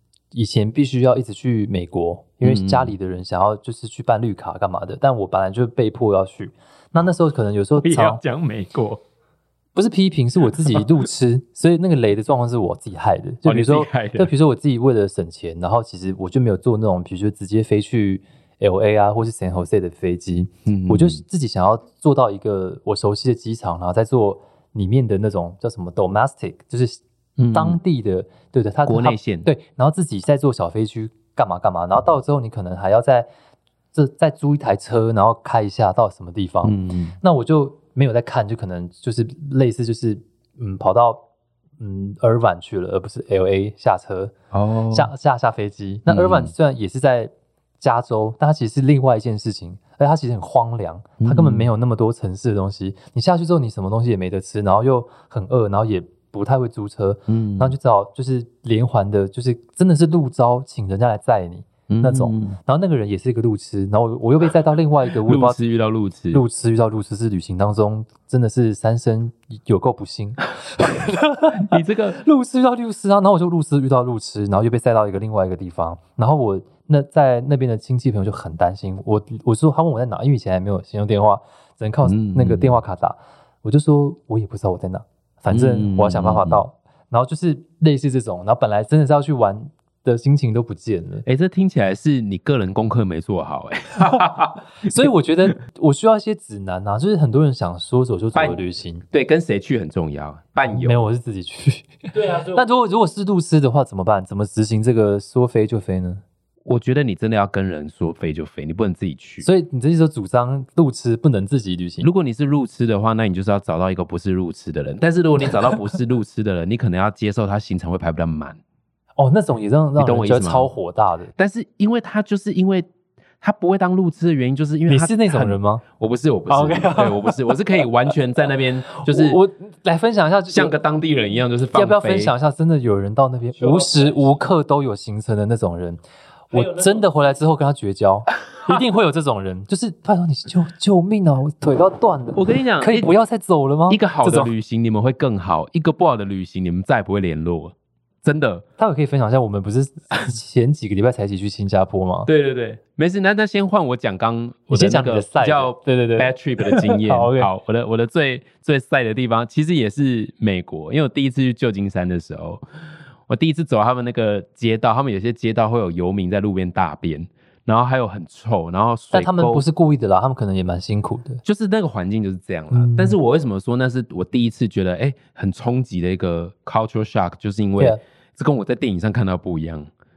以前必须要一直去美国，因为嗯嗯家里的人想要就是去办绿卡干嘛的，但我本来就被迫要去。那那时候可能有时候常讲美国，不是批评，是我自己路痴，所以那个雷的状况是我自己害的。就比如哦你自己说，害的就比如说我自己为了省钱，然后其实我就没有坐那种，比如说直接飞去 L A 啊，或是 San Jose 的飞机，嗯我就是自己想要做到一个我熟悉的机场，然后再做里面的那种叫什么 domestic，就是嗯当地的，对的，它国内线它对，然后自己再坐小飞机干嘛干嘛，然后到了之后你可能还要再这再租一台车，然后开一下到什么地方，嗯，那我就没有在看，就可能就是类似就是嗯跑到嗯尔湾去了，而不是 L A 下车哦下下下飞机。那嗯尔湾虽然也是在加州，但它其实是另外一件事情，而且它其实很荒凉，它根本嗯没有那么多城市的东西。你下去之后，你什么东西也没得吃，然后又很饿，然后也不太会租车，嗯然后就只好就是连环的，就是真的是路招，请人家来载你。嗯那种然后那个人也是一个路痴，然后我我又被载到另外一个，我也不知路道痴遇到路痴，路痴遇到路痴是旅行当中真的是三生有够不幸，你这个路痴遇到路痴啊，然后我就路痴遇到路痴，然后又被塞到一个另外一个地方，然后我那在那边的亲戚朋友就很担心我，我说他问我在哪，因为以前还没有行动电话，只能靠嗯那个电话卡打，我就说我也不知道我在哪，反嗯正我要想办法到，然后就是类似这种，然后本来真的是要去玩的心情都不见了。 哎、这听起来是你个人功课没做好、哎诶所以我觉得我需要一些指南啊，就是很多人想说走就走的伴旅行，对，跟谁去很重要，伴哦游。没有我是自己去。 对啊，那如果如果是路痴的话怎么办？怎么执行这个说飞就飞呢？我觉得你真的要跟人说飞就飞，你不能自己去。所以你这就是主张路痴不能自己旅行如。果你是路痴的话，那你就是要找到一个不是路痴的人。但是如果你找到不是路痴的人，你可能要接受他行程会排不到满。哦，那种也让让你懂我人意觉思吗得超火大的。但是因为他就是因为他不会当路痴的原因，就是因为你他是那种很人，吗？哦我不是，我不是 OK 对我不是，我是可以完全在那边就就是我我来分享一下，就是像个当地人一样，就是放要不要飞分享？一下？真的有人到那边要无时无刻都有行程的那种人，我真的回来之后跟他绝交，一定会有这种人。就是拜托你救救命啊！我腿都要断了，我跟你讲，可以一不要再走了吗？一个好这的种旅行，你们会更好；一个不好的旅行，你们再也不会联络。真的，待会可以分享一下，我们 不是前几个礼拜才一起去新加坡吗？对对对，没事。那那先换我讲刚我你先那讲你个的赛比较的，对对对 bad trip 的经验。 好，OK 我的我的最最晒的地方，其实也是美国，因为我第一次去旧金山的时候，我第一次走他们那个街道，他们有些街道会有游民在路边大便，然后还有很臭，然后水但他们沟不是故意的啦，他们可能也蛮辛苦的。就是那个环境就是这样啦。嗯但是我为什么说那是我第一次觉得哎、诶很冲击的一个 culture shock，就是因为对啊这跟我在电影上看到不一样。